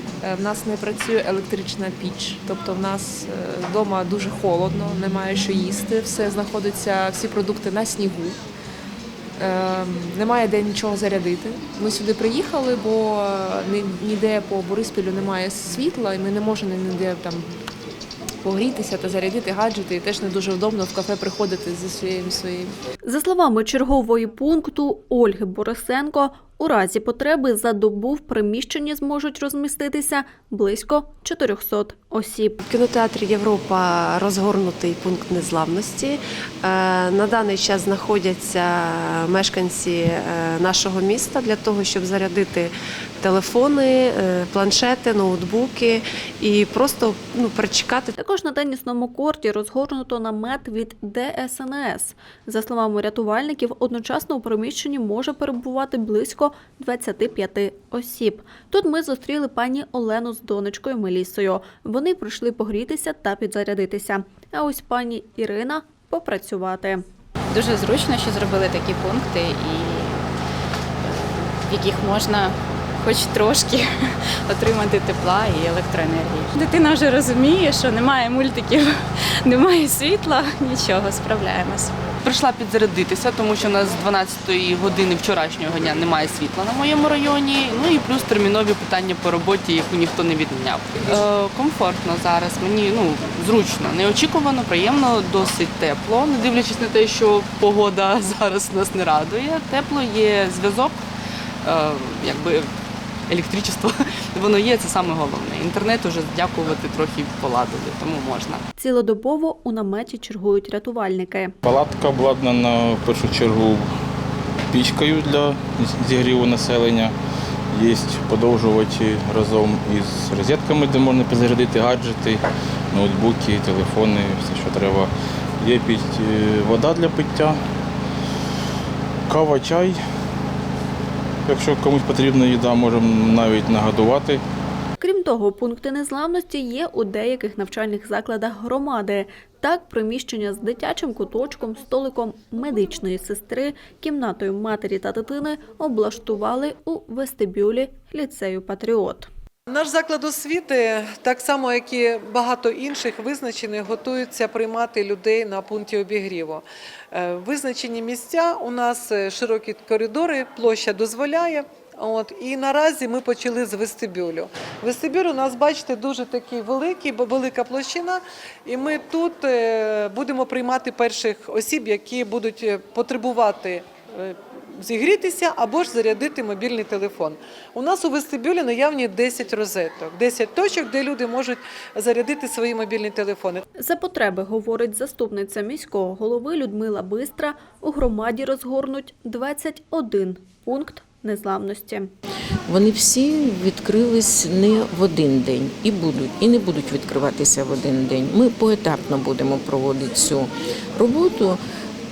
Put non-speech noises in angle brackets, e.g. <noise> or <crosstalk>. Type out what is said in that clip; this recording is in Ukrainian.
Е, В нас не працює електрична піч, тобто в нас вдома дуже холодно, немає що їсти. Все знаходиться, всі продукти на снігу. Е, Немає де нічого зарядити. Ми сюди приїхали, бо ніде по Бориспілю немає світла, і ми не можемо ніде там погрітися та зарядити гаджети. І теж не дуже вдобно в кафе приходити зі своїм своїм. За словами чергової пункту Ольги Борисенко, у разі потреби за добу в приміщенні зможуть розміститися близько 400 осіб. В кінотеатрі Європа розгорнутий пункт незламності. Е, На даний час знаходяться мешканці е, нашого міста для того, щоб зарядити телефони, е, планшети, ноутбуки і просто ну, перечекати Також на тенісному корті розгорнуто намет від ДСНС. За словами рятувальників, одночасно у приміщенні може перебувати близько 25 осіб. Тут ми зустріли пані Олену з донечкою Мелісою. Вони прийшли погрітися та підзарядитися. А ось пані Ірина попрацювати. Дуже зручно, що зробили такі пункти, і в яких можна хоч трошки <laughs> отримати тепла і електроенергії. Дитина вже розуміє, що немає мультиків, <laughs> немає світла, нічого, справляємось. Прийшла підзарядитися, тому що у нас з 12-ї години вчорашнього дня немає світла на моєму районі. Ну і плюс термінові питання по роботі, яку ніхто не відміняв. Е, комфортно зараз, мені ну зручно, неочікувано, приємно, досить тепло. Не дивлячись на те, що погода <laughs> зараз нас не радує. Тепло є зв'язок, е, якби електричество, <laughs> воно є, це саме головне. Інтернет уже дякувати трохи поладили, тому можна. Цілодобово у наметі чергують рятувальники. Палатка обладнана в першу чергу пічкою для зігріву населення. Є подовжувачі разом із розетками, де можна підзарядити гаджети, ноутбуки, телефони, все, що треба. Є під е, вода для пиття, кава, чай. Якщо комусь потрібна їда, можемо навіть нагодувати. Крім того, пункти незламності є у деяких навчальних закладах громади. Так, приміщення з дитячим куточком, столиком медичної сестри, кімнатою матері та дитини облаштували у вестибюлі ліцею Патріот. Наш заклад освіти, так само як і багато інших визначених, готується приймати людей на пункті обігріву. Е, Визначені місця у нас е, широкі коридори, площа дозволяє. От і наразі ми почали з вестибюлю. Вестибюль у нас, бачите, дуже такий великий, бо велика площина. І ми тут е, будемо приймати перших осіб, які будуть потребувати зігрітися або ж зарядити мобільний телефон. У нас у вестибюлі наявні 10 розеток, 10 точок, де люди можуть зарядити свої мобільні телефони. За потреби, говорить заступниця міського голови Людмила Бистра, у громаді розгорнуть 21 пункт незламності. Вони всі відкрились не в один день і будуть, і не будуть відкриватися в один день. Ми поетапно будемо проводити цю роботу,